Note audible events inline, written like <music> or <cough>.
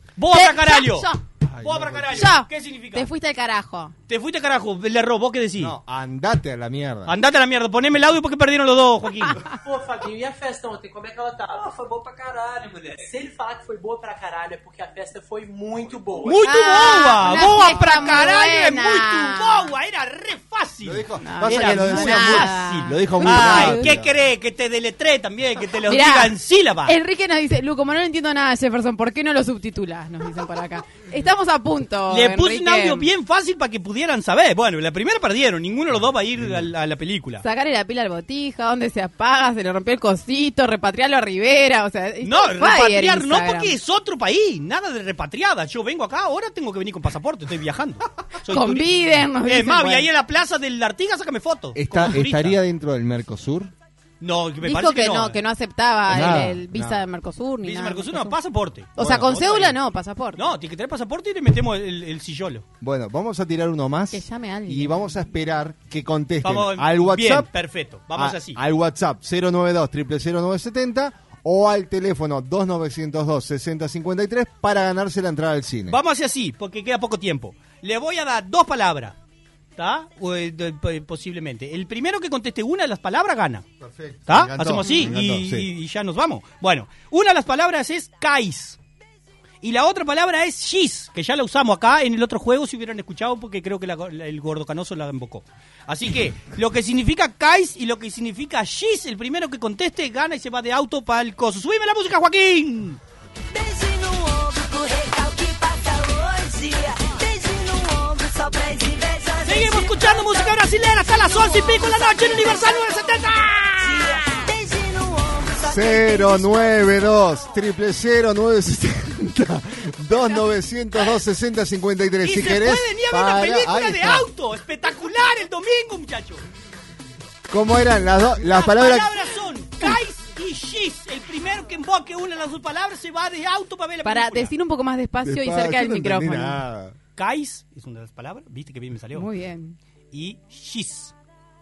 ¡Boa pra caralho! Só, só. Ay, Vos para carajo. Yo. ¿Qué significa? Te fuiste al carajo. Te fuiste carajo, le erró, vos qué decís. No, andate a la mierda. Andate a la mierda, poneme el audio porque perdieron los dos, Joaquín. Ah. Pô, Fabinho, e a festa ontem? Como é que ela tava? Ah, foi boa pra caralho, mulher. Se ele falar que foi boa pra caralho, é porque a festa foi muito boa. Muito boa! Boa pra caralho, buena. es muito boa, era re fácil. Lo <laughs> dijo, Pasa que lo decía muy fácil, lo dijo muy Ay, rápido. ¿qué crees? Que te deletré también, que te lo Mirá, diga en sílabas. Enrique nos dice, Lu, como no le entiendo nada de Jefferson, ¿por qué no lo subtitulas? Nos dicen por acá. Estamos a punto. Le puse un Oh, Enrique. audio bien fácil para que pudieran saber. Bueno, la primera perdieron, ninguno de Ah. los dos va a ir a la, a la película. Sacarle la pila al botija, dónde se apaga, se le rompió el cosito, repatriarlo a Rivera, o sea... No, está fire repatriar no, Instagram. porque es otro país. Nada de repatriada. Yo vengo acá, ahora tengo que venir con pasaporte, estoy <laughs> viajando. Soy Conviden, turi- nos Es dicen, más, y bueno. ahí en la plaza del Artigas, sácame foto. Está- como turista. ¿Estaría dentro del Mercosur? No, eh. me Dijo parece que, no, que no aceptaba Nada, el, el visa nada. de Mercosur ni Dice nada. Mercosur, no, pasaporte. O sea, Bueno, con otra cédula vez. no, pasaporte. No, tiene que tener pasaporte y le metemos el, el sillolo. Bueno, vamos a tirar uno más. Que llame a alguien. Y vamos a esperar que contesten Vamos, al Bien, WhatsApp. Ah, perfecto. Vamos a- así. Al WhatsApp 092 000970 o al teléfono 2902 6053 para ganarse la entrada al cine. Vamos hacia así, porque queda poco tiempo. Le voy a dar dos palabras. ¿Está? O, eh, de- po- Posiblemente. El primero que conteste una de las palabras gana. Perfecto. ¿Está? Me encantó, Hacemos así me y, encantó, sí. y- y ya nos vamos. Bueno, una de las palabras es CAIS. Y la otra palabra es GIS, que ya la usamos acá en el otro juego si hubieran escuchado porque creo que la- la- el gordo canoso la embocó. Así <laughs> que lo que significa CAIS y lo que significa GIS, el primero que conteste gana y se va de auto para el coso. ¡Subime la música, Joaquín! Desde no ombro do recalque passa hoje. Desde no ombro só pra invejas. Seguimos escuchando música brasileña hasta las 11 y pico de la noche en Universal 970. Desde no ombro só 092 000970 2902 6053 Y si se querés pueden ir a ver una para- película ahí de está. auto. Espectacular el domingo, muchachos. ¿Cómo eran las dos las palabras palabras son Kais y Shis. El primero que invoque una de las dos palabras se va de auto para ver la Para película. decir un poco más despacio, y cerca del micrófono. Kais es una de las palabras. ¿Viste que bien me salió? Muy bien. Y Shis.